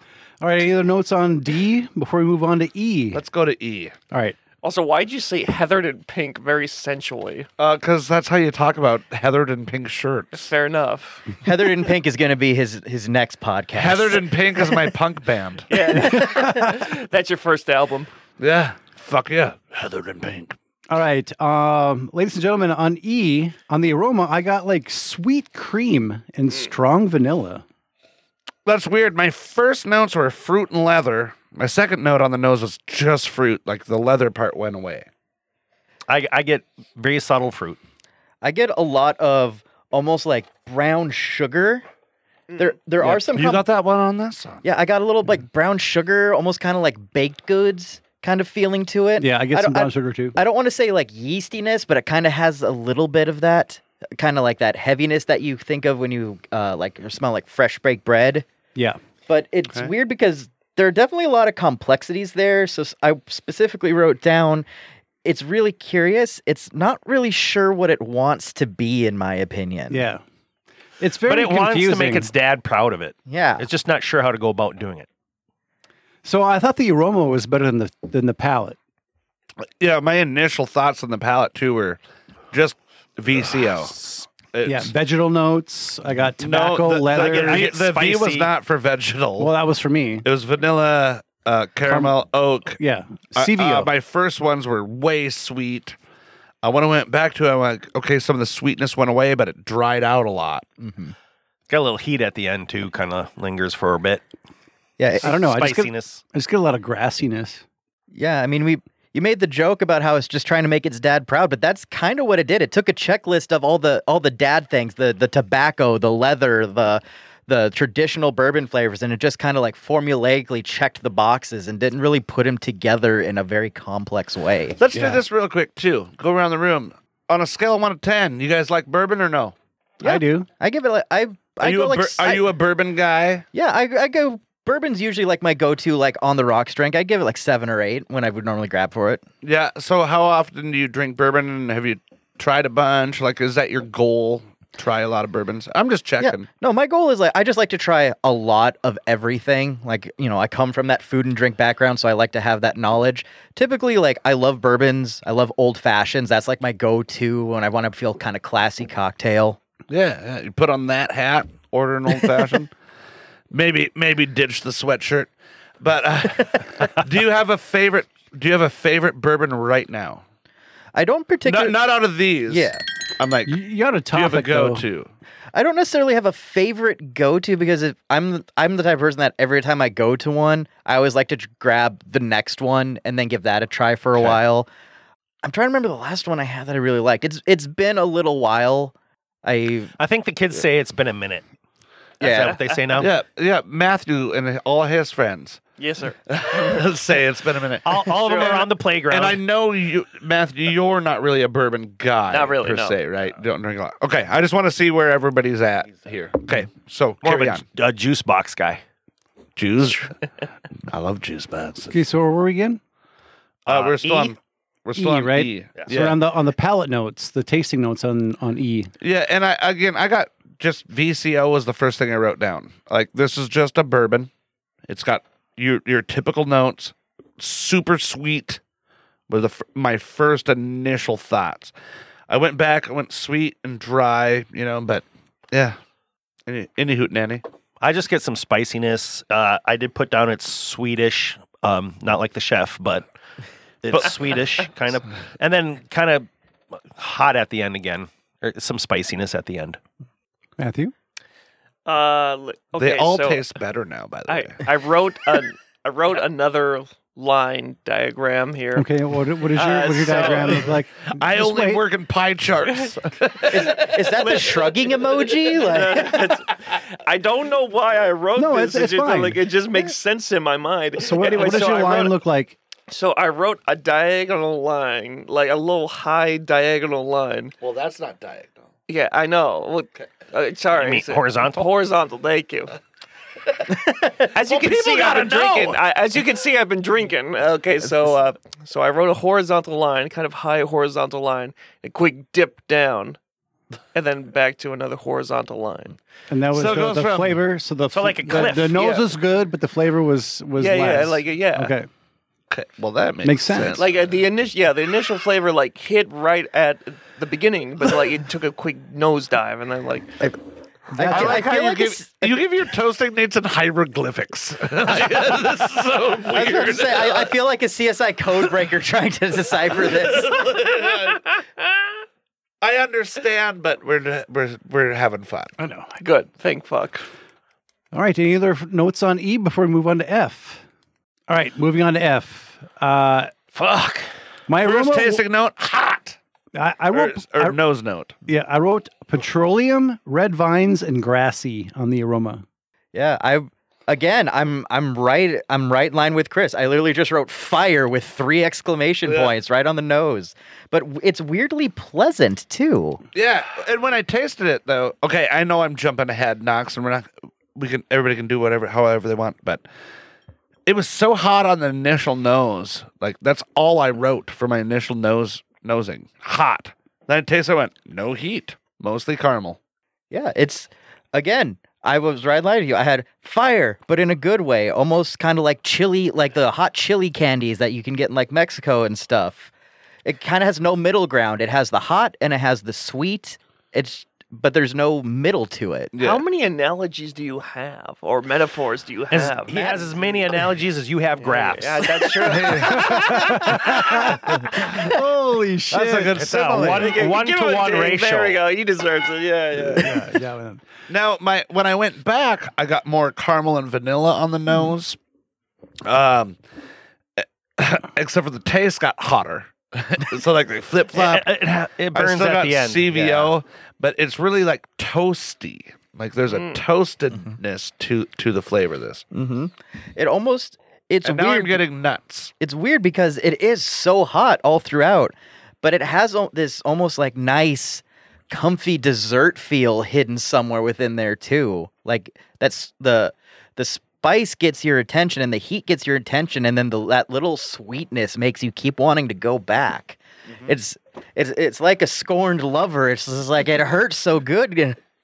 All right, any other notes on D before we move on to E? Let's go to E. All right. Also, why'd you say heathered and pink very sensually? Because Uh, that's how you talk about heathered and pink shirts. Fair enough. Heathered in Pink is going to be his his next podcast. Heathered and pink is my punk band. Yeah. That's your first album. Yeah. Fuck yeah. Heathered and pink. All right, um, ladies and gentlemen, on E on the aroma, I got like sweet cream and strong vanilla. That's weird. My first notes were fruit and leather. My second note on the nose was just fruit. Like the leather part went away. I, I get very subtle fruit. I get a lot of almost like brown sugar. There there are some You com- got that one on this? song? Yeah, I got a little like brown sugar, almost kind of like baked goods kind of feeling to it. Yeah, I get I some don't- I- brown sugar too. I don't want to say like yeastiness, but it kind of has a little bit of that, kind of like that heaviness that you think of when you uh, like smell like fresh baked bread. yeah, But it's weird because there are definitely a lot of complexities there. So s- I specifically wrote down. It's really curious. It's not really sure what it wants to be, in my opinion. yeah. It's very but it confusing. wants to make its dad proud of it. Yeah. It's just not sure how to go about doing it. so I thought the aroma was better than the than the palate. Yeah. My initial thoughts on the palate too were just VCO. It's- Yeah, vegetal notes. I got No, tobacco, the- the- leather. The, get the V was spicy. not for vegetal. well, that was for me. it was vanilla, uh, caramel, oak, Yeah, I- CVO. uh, my first ones were way sweet. Uh, when I went back to it, I'm like, okay, some of the sweetness went away, but it dried out a lot. Got a little heat at the end too, kind of lingers for a bit. yeah. it- I don't know. I just, get, Spiciness. I just get a lot of grassiness. Yeah, I mean, we you made the joke about how it's just trying to make its dad proud, but that's kind of what it did. It took a checklist of all the all the dad things, the the tobacco, the leather, the the traditional bourbon flavors, and it just kind of like formulaically checked the boxes and didn't really put them together in a very complex way. Let's Yeah. do this real quick, too. Go around the room. On a scale of 1 to 10, you guys like bourbon or no? I do. I give it like I Are, I you go a, like bur- s- are I- you a bourbon guy? yeah I I go bourbon's usually like my go to like on the rocks drink. I give it like seven or eight when I would normally grab for it. Yeah. So, how often do you drink bourbon and have you tried a bunch? Like, is that your goal? Try a lot of bourbons? I'm just Yeah. checking. No, my goal is like I just like to try a lot of everything. Like, you know, I come from that food and drink background, so I like to have that knowledge. Typically, like I love bourbons, I love old fashions. That's like my go-to when I want to feel kind of classy cocktail. Yeah, yeah, you put on that hat, order an old fashioned. maybe maybe ditch the sweatshirt. But uh, do you have a favorite? Do you have a favorite bourbon right now? I don't Not, particularly not out of these. Yeah. I'm like, You, do you got a you have a topic go though. to? I don't necessarily have a favorite go-to because if I'm the, I'm the type of person that every time I go to one, I always like to j- grab the next one and then give that a try for a while. I'm trying to remember the last one I had that I really liked. It's it's been a little while. I I think the kids say it's been a minute. Is that what they say now? Yeah, yeah. Matthew and all his friends Yes, sir. say it's been a minute. All, all of them are on the playground. And I know you, Matthew. You're not really a bourbon guy, Not really, per no. se, right? Don't drink a lot. Okay, I just want to see where everybody's at here. Okay, so More of carry a, on. ju- a juice box guy. Juice. I love juice boxes. Okay, so where were we again? Uh, Uh, we're still E? on. We're still E, on right? E. Yeah. So on the on the palate notes, the tasting notes on on E. Yeah, and I again, I got just VCO was the first thing I wrote down. Like this is just a bourbon. It's got your your typical notes, super sweet. Were the f- my first initial thoughts. I went back. I went sweet and dry, you know. But yeah, any any hoot nanny. I just get some spiciness. Uh, I did put down it's Swedish, um, not like the chef, but it's Swedish kind of, and then kind of hot at the end again, or some spiciness at the end. Matthew, Uh, li- okay, they all so taste better now, by the I, way. I wrote a, I wrote another line diagram here. okay, what, what is your Uh, what does your so- diagram look like? I Just only wait. work in pie charts. Is that the shrugging emoji? Like, I don't know why I wrote No, this. it's- it's just, fine. like it just makes sense in my mind. So what, Anyway, what does so your I line wrote- look like? So I wrote a diagonal line, like a little high diagonal line. well, that's not diagonal. Yeah, I know. Well, uh, sorry, mean it's, uh, horizontal? Horizontal. Thank you. as you can see, I've been drinking. I, as you can see, I've been drinking. Okay, so uh, so I wrote a horizontal line, kind of high horizontal line, a quick dip down, and then back to another horizontal line. And that was So it the, goes the from- flavor. So the fl- so like a the- cliff, The, nose yeah. is good, but the flavor was was yeah, less. yeah, like yeah. okay. okay, well that makes, Makes sense. Like uh, the initial, yeah, the initial flavor like hit right at the beginning, but like it took a quick nosedive, and then like I like how feel you like give it's- you give your toasting needs in hieroglyphics. That's so I was about to weird. say, I, I feel like a CSI code breaker trying to decipher this. I understand, but we're we're we're having fun. I know. good. Thank fuck. All right. Any other f- notes on E before we move on to F? All right. Moving on to F. Uh, Fuck. my First aroma, tasting note, hot. I, I Or, wrote. or I- nose note. yeah, I wrote petroleum, red vines, and grassy on the aroma. Yeah, I again, I'm I'm right I'm right in line with Chris. I literally just wrote fire with three exclamation points right on the nose. But w- it's weirdly pleasant too. Yeah, and when I tasted it though, okay, I know I'm jumping ahead, Knox, and we're not. We can everybody can do whatever, however they want, but it was so hot on the initial nose. Like that's all I wrote for my initial nose nosing. Hot. Then I tasted. I went no heat, mostly caramel. Yeah, it's again. I was right lying to you. I had fire, but in a good way, almost kind of like chili, like the hot chili candies that you can get in like Mexico and stuff. It kind of has no middle ground. It has the hot and it has the sweet. It's but there's no middle to it. How many analogies do you have, or metaphors do you As- have? he Matt? has as many analogies as you have graphs. Yeah, that's true. Holy shit! That's a good It's a simile. one, one Give to him a one ding. There we ratio. go. He deserves it. Yeah, yeah. yeah. yeah, yeah. Now, my when I went back, I got more caramel and vanilla on the nose. Um, except for the taste got hotter. so like they flip flop. It, it, ha- it I burns still at got the end. CVO, but it's really like toasty. Like there's a Mm. toastedness to to the flavor. of This Mm-hmm. It almost it's and now weird. I'm getting nuts. it's weird because it is so hot all throughout, but it has al- this almost like nice, comfy dessert feel hidden somewhere within there too. Like that's the the spice gets your attention and the heat gets your attention, and then the, that little sweetness makes you keep wanting to go back. It's it's it's like a scorned lover. It's just like it hurts so good.